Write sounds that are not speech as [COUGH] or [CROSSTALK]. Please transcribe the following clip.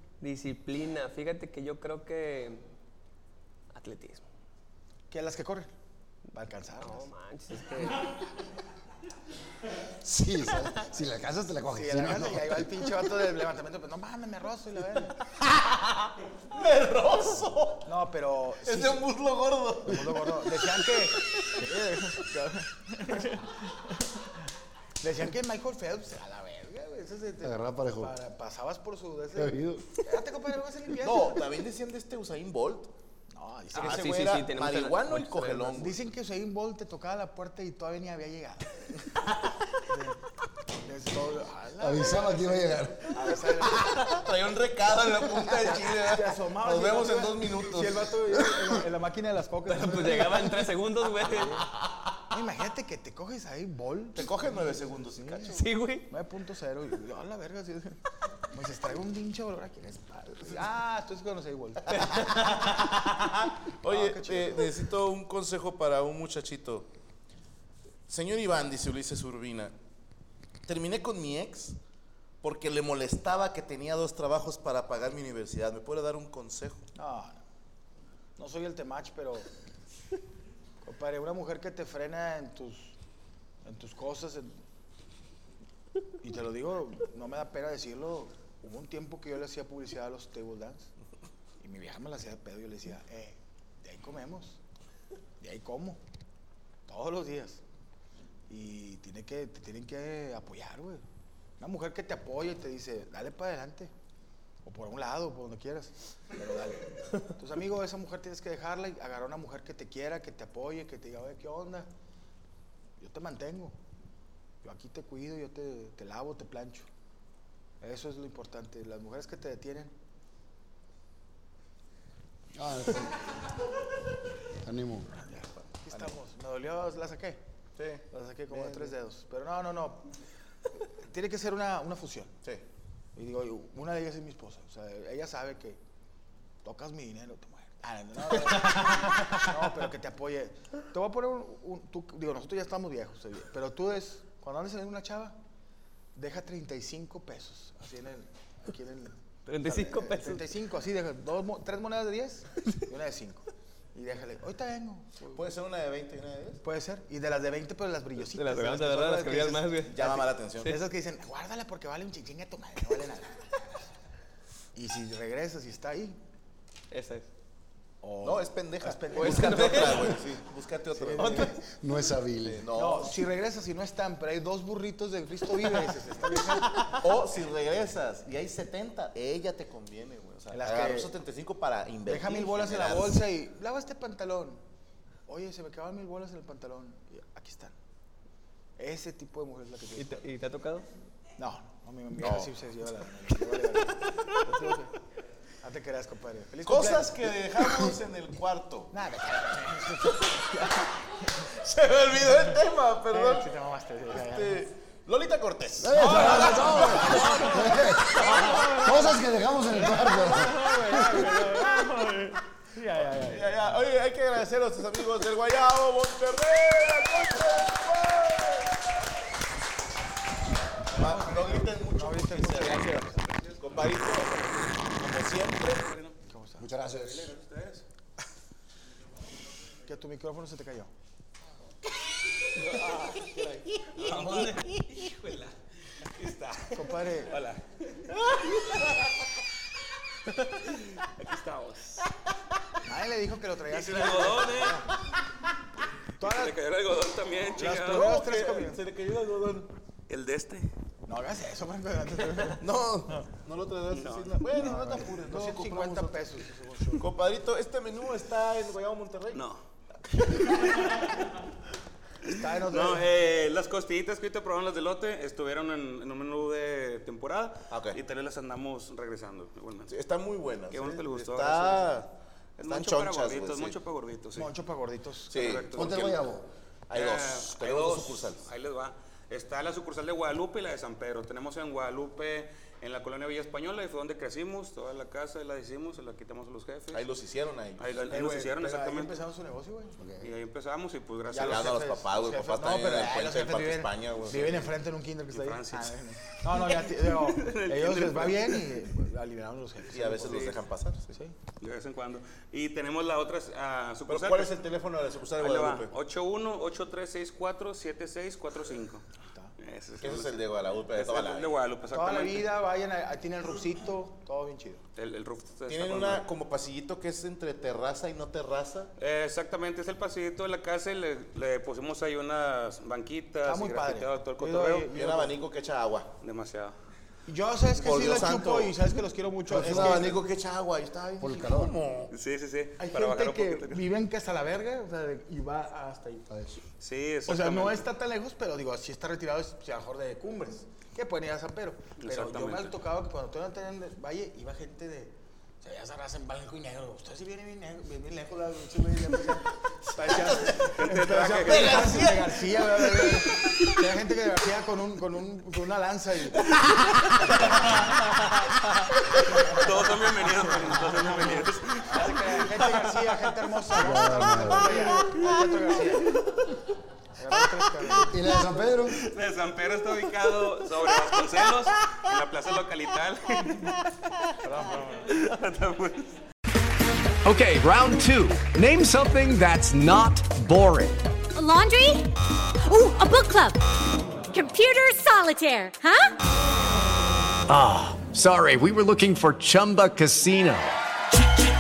Disciplina. Fíjate que yo creo que. Atletismo. que las que corren. Va a alcanzar. No manches, es que. Sí, ¿sabes? si la alcanzas, te la coges. Sí, Si la no, gana, no. y ahí va el pinche vato del levantamiento. Pues, no mames, me rozo y la verga. ¡Perroso! No, pero. sí, Es de un muslo gordo. Me acuerdo, gordo. Decían que. Decían que Michael Phelps, a la verga, güey. Eso se te- Agarraba parejo. para- pasabas por su. Te ha habido. Espérate, compadre, vas a limpiar. No, también decían de este Usain Bolt. No, dicen, Que Ah, ese sí, güey sí, era sí, tenemos marihuano y muchas cogelón. güey. dicen que Usain Bolt te tocaba la puerta y todavía ni había llegado. Desde todo- a la Avisaba verga, que iba a sí. llegar. A ver, sale. [LAUGHS] Traía un recado en la punta [LAUGHS] del chile. ¿verdad? Te asomabas Nos y el vemos vato en dos iba- minutos. Si el vato iba en la, en la máquina de las cocas. Pues llegaba en tres segundos, güey. Imagínate que te coges ahí Bolt. Te coge nueve segundos sin cacho. Sí, güey. 9.0 y yo, a la verga, sí. Pues se traigo un pinche olor aquí en la espalda. Ah, estoy con los igual. Oye, Ah, qué chido. eh, necesito un consejo para un muchachito. Señor Iván, dice Ulises Urbina, terminé con mi ex porque le molestaba que tenía dos trabajos para pagar mi universidad. ¿Me puede dar un consejo? No, no soy el temach, pero compadre, una mujer que te frena en tus en tus cosas en- y te lo digo, no me da pena decirlo. Hubo un tiempo que yo le hacía publicidad a los table dance y mi vieja me la hacía de pedo y yo le decía, eh, de ahí comemos, de ahí como, todos los días. Y tiene que, te tienen que apoyar, güey. Una mujer que te apoya y te dice, dale para adelante. O por un lado, por donde quieras. Pero dale. Entonces, amigo, esa mujer tienes que dejarla y agarrar a una mujer que te quiera, que te apoye, que te diga, oye, ¿qué onda? Yo te mantengo. Yo aquí te cuido, yo te, te lavo, te plancho. Eso es lo importante. Las mujeres que te detienen. Ah, está. Ánimo. Aquí estamos. Me dolió, la saqué. Sí, La saqué como de tres dedos. Pero no, no, no. Tiene que ser una, una fusión. sí. Y digo, yo, una de ellas es mi esposa. O sea, ella sabe que tocas mi dinero, te mueres. Ah, no, [LAUGHS] no, no, pero que te apoye. Te voy a poner un. un- tú- digo, nosotros ya estamos viejos, se vio, pero tú es. Cuando andes en una chava, deja 35 pesos. Así en el. Aquí en el 35 eh, pesos. 35, así deja. Dos, mo- tres monedas de 10 y una de 5. Y déjale. Ahorita vengo. ¿Puede ser una de 20 y una de 10? Puede ser. Y de las de 20, pero las brillositas. De las de ¿sabes? 20, ¿verdad? son Las que brillan dices, más, güey. Ah, Llama la atención. de Esas que dicen, guárdala porque vale un chinchín a tu madre, no vale nada. y si regresas y está ahí, Esa es. o- No, es pendeja. Es pendeja. Oh. [LAUGHS] Búscate otra, güey. Sí, búscate otra. No es hábil. eh. No. No, si regresas y no están, pero hay dos burritos de Cristo [LAUGHS] vive, dices, está bien. O si regresas y hay 70, ella te conviene, güey. O sea, Las agarró que- 75 para invertir. Deja mil bolas en la generar. bolsa y lava este pantalón. Oye, se me acaban mil bolas en el pantalón. Y aquí están. Ese tipo de mujer es la que ¿Y te... te, y te ha tocado? No, no, mi mi vieja sí se lleva la... me vale verga. Yo [LAUGHS] sí, sí. No te creas, compadre. Feliz Cosas que dejamos en el cuarto. Nada, [LAUGHS] Se me olvidó el perdón. tema, perdón. Eh, Sí, te mamaste. sí, ya, ya. Este, Lolita Cortés. Cosas que dejamos en el cuarto. Ya, ya. Oye, hay que agradecer a nuestros amigos del Guayabo, Monterrey, la concha de su madre. Ma- No griten mucho. porque se- Compadrito, como siempre. Muchas gracias. Que tu micrófono se te cayó. [LAUGHS] Compadre. Hola. Aquí estamos. Nadie le dijo que lo traía así. El algodón, eh. Todas Se las, le cayó el algodón también, las chingado. primeras tres comidas. Se le cayó el algodón. El de este. No hagas eso, Franco. delante de- No, no lo traerás así. no. Bueno, no te apures. no, 250 compramos pesos. otro. Compadrito, este menú está en Guayabo, Monterrey. No. Está en otro. No, eh, las costillitas que ahorita probaron las de lote estuvieron en, en un menú de temporada. Ah, ok. Y tal vez las andamos regresando, igualmente. Sí, está muy buena. Qué bueno sí. que le gustó, Está. Es están mucho para chonchas, gorditos, güey, sí. mucho para gorditos, sí. Moncho para gorditos. Sí. Correcto. Ponte el guayabo. Hay Eh, dos. hay Tenemos dos dos. sucursales. Ahí les va. Está la sucursal de Guadalupe y la de San Pedro. Tenemos en Guadalupe en la colonia Villa Española y fue donde crecimos, toda la casa la hicimos, se la quitamos a los jefes. Ahí los hicieron ahí. Ahí- ahí Eh, nos güey, hicieron, pero Ahí exactamente. empezaron su negocio, güey. Y ahí empezamos y pues Ya gracias los a Saludos Dios. a los papás, güey, los papás no, también pero en el ahí los jefes puente del Parque viven- España, güey. Viven enfrente en un kinder que está ahí. Francia. Ah, No, no, ya, t- [LAUGHS] digo, ellos les va bien y pues, aliviaron los jefes. Y a veces los dejan pasar. sí. Sí. de vez en cuando. Y tenemos la otra ah, Pero sucursal. ¿cuál es el teléfono de la sucursal de Ahí le va, Guadalupe? 81-8364-7645. Ese Ese es el de Guadalupe, de Ese toda es la el de vida. Guadalupe, Toda la exactamente. vida, vayan, a- ahí tienen el rufcito, todo bien chido. El, el roof está Tienen con una madre. como pasillito que es entre terraza y no terraza. Eh, exactamente, es el pasillito de la casa y le, le pusimos ahí unas banquitas. Está muy y padre. grafiteado todo el Yo digo, cotorreo. eh, Y un abanico que echa agua. Demasiado. Yo sabes que Por sí Dios los chupo santo. y sabes que los quiero mucho. Es un abanico que echa agua. Y está ahí. Por el dije, calor. ¿cómo? Sí, sí, sí. Hay para bajar gente un que poquito. vive en Casa la Verga o sea, de- y va hasta ahí. A eso. Sí, O sea, no exactamente. está tan lejos, pero digo, si está retirado es pues, a lo mejor de cumbres, que pueden ir a San Pedro. Pero yo me Exactamente. han tocado que cuando todavía no tenían valle, iba gente de. O sea, ya se raza en blanco y negro. Usted sí viene bien, negro, bien, bien lejos, la sí, güey, ya empezó- [LAUGHS] parecía- parecía traje. Pepe García. De García, güey, güey, güey. Había gente que de García con, un, con, un, con una lanza y. Todos son bienvenidos, pues, todos son bienvenidos. Gente García, gente hermosa. ¿no? Gente García. Agarró tres cabezas. ¿Y la de San Pedro? De San Pedro está ubicado sobre Vasconcelos, en la plaza localital. [LAUGHS] Okay, round two. Name something that's not boring. laundry? Ooh, a book club. Computer solitaire, huh? Sorry, we were looking for Chumba Casino.